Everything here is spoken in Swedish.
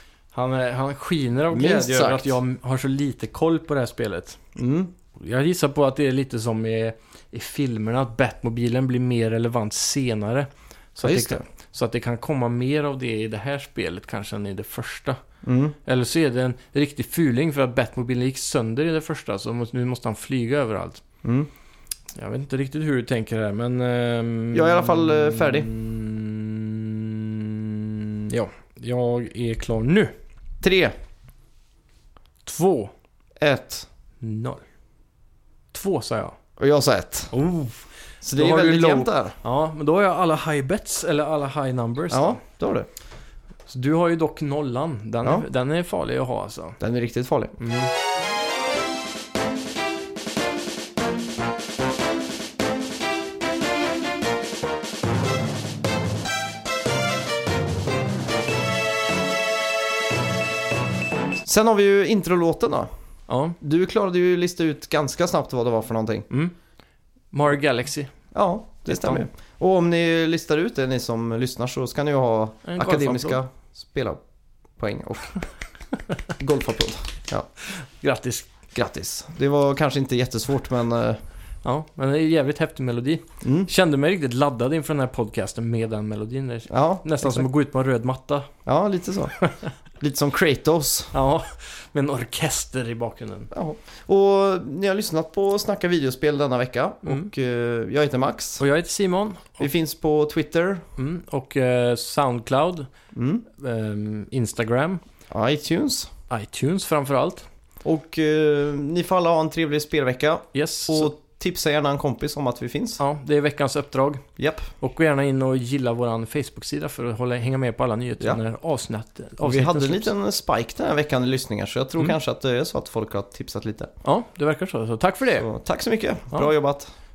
Han, är, han skiner av Minst glädje över sagt. att jag har så lite koll på det här spelet. Mm. Jag gissar på att det är lite som i, i filmerna, att Batmobilen blir mer relevant senare. Så, Ja, att just det kan, så att det kan komma mer av det i det här spelet kanske än i det första. Mm. Eller så är det en riktig fuling för att Batmobilen gick sönder i det första, så måste- nu måste han flyga överallt. Mm. Jag vet inte riktigt hur du tänker här, men... ehm, Jag är i alla fall, eh, färdig. Mm, ja, jag är klar nu. Tre, Två, ett. noll. Två sa jag. Och jag sa ett. Oh. Så det Då är har du väldigt low. jämnt där. Ja, men då har jag alla high bets, eller alla high numbers. Ja, det har du. Så du har ju dock nollan. Den, Ja. är, den är farlig att ha alltså. Den är riktigt farlig. Mm. Sen har vi ju introlåten då. Ja. Du klarade ju lista ut ganska snabbt vad det var för någonting. Mm. Mario Galaxy. Ja, det stämmer ju. Och om ni listar ut det, ni som lyssnar, så ska ni ju ha En akademiska golfapplåd. spelarpoäng och golfapplåd. Grattis. Grattis. Det var kanske inte jättesvårt, men... eh, Ja, men det är en jävligt häftig melodi. Mm. Kände mig riktigt laddad inför den här podcasten med den melodin. Nästan Ja, som att gå ut på en röd matta. Ja, lite så. lite som Kratos. Ja, med en orkester i bakgrunden. Ja. Och ni har lyssnat på Snacka videospel denna vecka. Mm. Och eh, jag heter Max. Och jag heter Simon. Vi finns på Twitter, Mm, och eh, Soundcloud, mm. ehm, Instagram, iTunes. iTunes framförallt. Och eh, ni får alla ha en trevlig spelvecka. Yes. Och så- tipsa gärna en kompis om att vi finns. Ja, det är veckans uppdrag. Japp. Och gå gärna in och gilla vår Facebook-sida för att hålla, hänga med på alla nyheter Ja. när avsnitt, Vi avsnitten hade en släpps. liten spike den här veckan i lyssningar så jag tror Mm. kanske att det är så att folk har tipsat lite. Ja, det verkar så. så tack för det. Så, tack så mycket, Ja. bra jobbat.